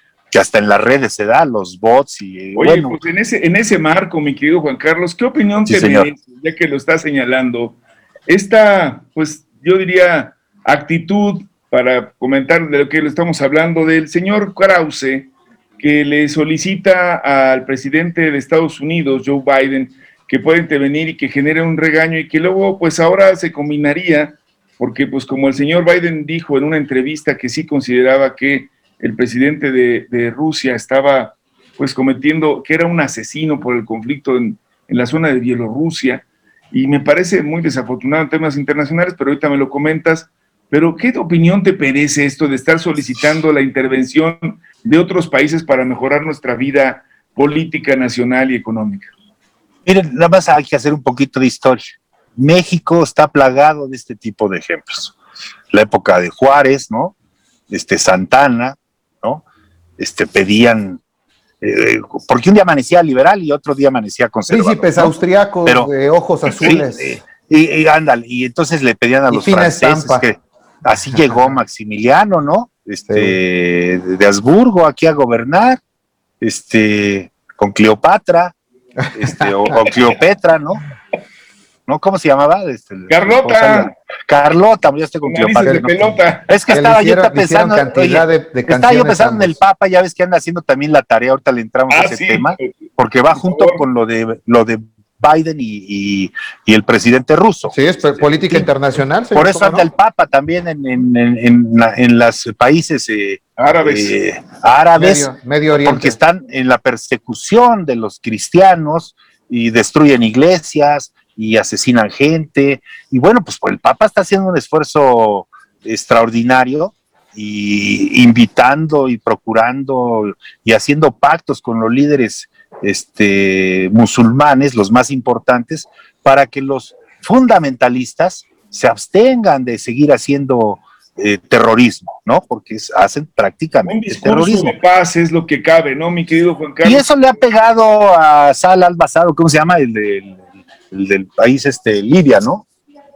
Que hasta en las redes se da, los bots y... Oye, pues en ese, en ese marco, mi querido Juan Carlos, ¿qué opinión te merece, ya que lo está señalando, esta, pues yo diría, actitud para comentar de lo que le estamos hablando del señor Krause, que le solicita al presidente de Estados Unidos, Joe Biden, que pueda intervenir y que genere un regaño y que luego pues ahora se combinaría, porque pues como el señor Biden dijo en una entrevista que sí consideraba que el presidente de, Rusia estaba pues cometiendo, que era un asesino por el conflicto en, en la zona de Bielorrusia, y me parece muy desafortunado en temas internacionales, pero ahorita me lo comentas, pero, ¿qué opinión te merece esto de estar solicitando la intervención de otros países para mejorar nuestra vida política, nacional y económica? Miren, nada más hay que hacer un poquito de historia. México está plagado de este tipo de ejemplos. La época de Juárez, ¿no? Este Santana, ¿no? Este pedían eh, porque un día amanecía liberal y otro día amanecía conservador. Príncipes austriacos de ojos azules. y, y, ándale, y entonces le pedían a los franceses que, Así llegó Maximiliano, ¿no? Este, de Habsburgo aquí a gobernar, este, con Cleopatra, este, o, Cleopetra, ¿no? ¿no? ¿Cómo se llamaba? Este, Carlota. Carlota, ya estoy con Cleopatra. Es que estaba yo pensando, estaba yo pensando en el Papa, ya ves que anda haciendo también la tarea, ahorita le entramos a ah, ese tema, porque va junto con lo de lo de Biden y, el presidente ruso. Sí, es política internacional. Por eso anda el Papa también en, en, en, los países eh, árabes, eh, árabes medio, Oriente. porque están en la persecución de los cristianos y destruyen iglesias y asesinan gente. Y bueno, pues, pues el Papa está haciendo un esfuerzo extraordinario y invitando y procurando y haciendo pactos con los líderes este, musulmanes, los más importantes, para que los fundamentalistas se abstengan de seguir haciendo eh, terrorismo, ¿no? Porque hacen prácticamente Un terrorismo. de paz es lo que cabe, ¿no, mi querido Juan Carlos? Y eso le ha pegado a Sal al-Basado, ¿cómo se llama? El, del país este, Libia, ¿no?